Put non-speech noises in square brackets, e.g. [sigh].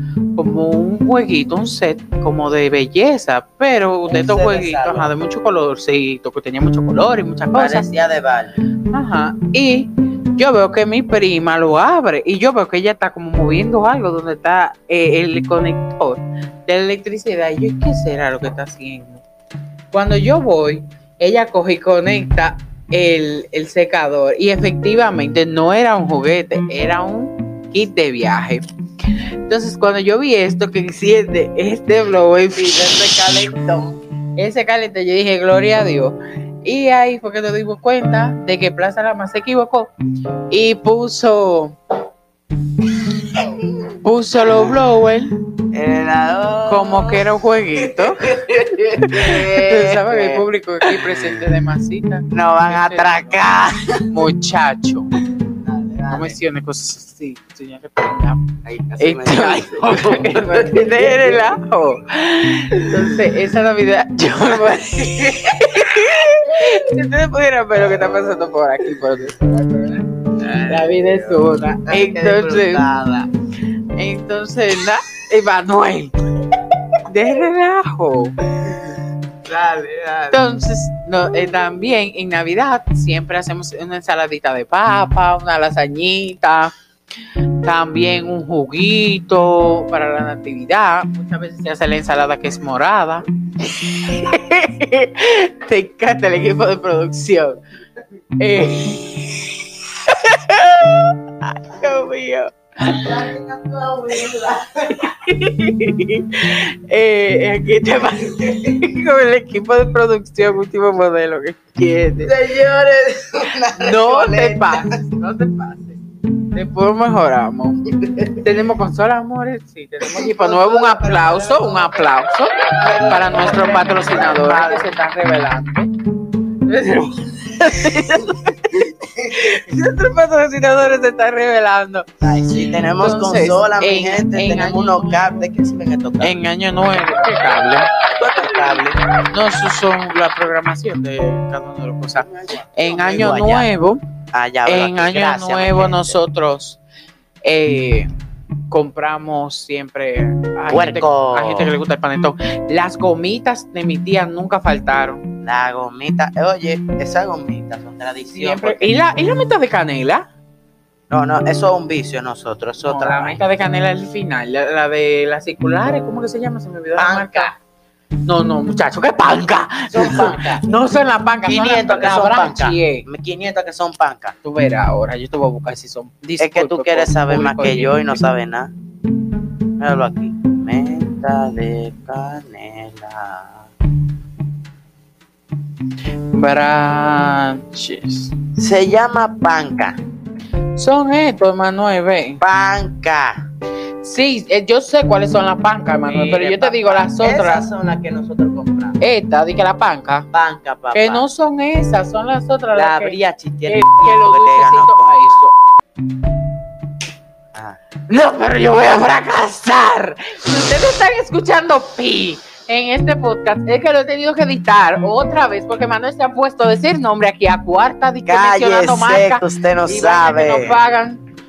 como un jueguito, un set como de belleza, pero de Un estos set de jueguitos, salón. ajá, de mucho colorcito, que tenía mucho color y muchas cosas. Parecía de Barbie. Ajá. Y yo veo que mi prima lo abre y yo veo que ella está como moviendo algo donde está eh, el conector de la electricidad. Y yo, ¿qué será lo que está haciendo? Cuando yo voy, ella coge y conecta el, el secador. Y efectivamente no era un juguete, era un kit de viaje. Entonces, cuando yo vi esto que enciende este blower, Y ese calentón. ese caliente, yo dije, gloria a Dios. Y ahí fue que nos dimos cuenta de que Plaza Lama se equivocó y puso puso los blowers Era- como que era un jueguito. Ustedes saben que el público aquí presente de masita, Nos van a atracar. muchacho. Dale, No dale. mencione cosas así, señor que tenga. Ay, casi [laughs] me caigo. Entonces, de relajo. Entonces, esa Navidad [laughs] yo me voy. [laughs] Si ustedes pudieran ver lo que está pasando por aquí, por donde se va, ¿verdad? La vida es una. Ay, qué Entonces, disfrutada. entonces, na- Emanuel, de relajo. Dale, dale. Entonces, no, eh, también en Navidad siempre hacemos una ensaladita de papa, una lasañita, también un juguito para la natividad. Muchas veces se hace la ensalada que es morada. [laughs] Te encanta el equipo de producción. Eh. [laughs] Ay, Dios mío. [laughs] Eh, aquí te va [laughs] con el equipo de producción último modelo que tiene. Señores, una No te recoleta. pases, no te pases. Después mejoramos. Tenemos consola, amores. Sí, tenemos equipo nuevo. Un aplauso, un aplauso para nuestros patrocinadores que se están revelando. [laughs] Nuestros patrocinadores se están revelando. Ay, sí, tenemos Entonces, consola, mi en- gente. en tenemos año- unos cables que sirven estos cables. En año nuevo, ¿qué cable? Estos cables. No, eso son la programación de cada uno de los cosas. En Son año muy guayas. nuevo Ah, ya veo En aquí. Año Gracias, Nuevo mi gente. nosotros eh, compramos siempre a gente, Puerco. a gente que le gusta el panetón. Las gomitas de mi tía nunca faltaron. La gomita. eh, Oye, esas gomitas son tradición. Siempre. porque- ¿Y la, y la mitad de canela? No, no, eso es un vicio nosotros. Eso es No, otra la vaina. mitad de canela es el final. La, la de las circulares, ¿cómo que se llama? Se me olvidó la Panca. marca. No, no, muchacho, ¿qué panca? Son pancas. [laughs] No son las pancas, son las 500 que la son branchi, pancas. eh. 500 que son pancas. Tú verás ahora, yo te voy a buscar si son. Es que tú Disculpe, quieres por- saber más disculpe. que yo y no sabes nada. Míralo aquí. Menta de canela. Branches. Se llama panca. Son estos, Emanuel, ve. Panca. Sí, eh, yo sé cuáles son las pancas, Emanuel, pero Mire, yo te papá, digo las Esas otras. son las que nosotros compramos. Esta, di que la panca. Panca, papá. Que no son esas, son las otras. La las que, briachi que, tiene que que lo le ganó dulcecito a con- eso. Ah. No, pero yo voy a fracasar. Si ustedes están escuchando Pi en este podcast, es que lo he tenido que editar otra vez porque Manuel se ha puesto a decir nombre aquí a cuarta, di que mencionando Cállese, marca. que usted y vaina no que sabe. no pagan.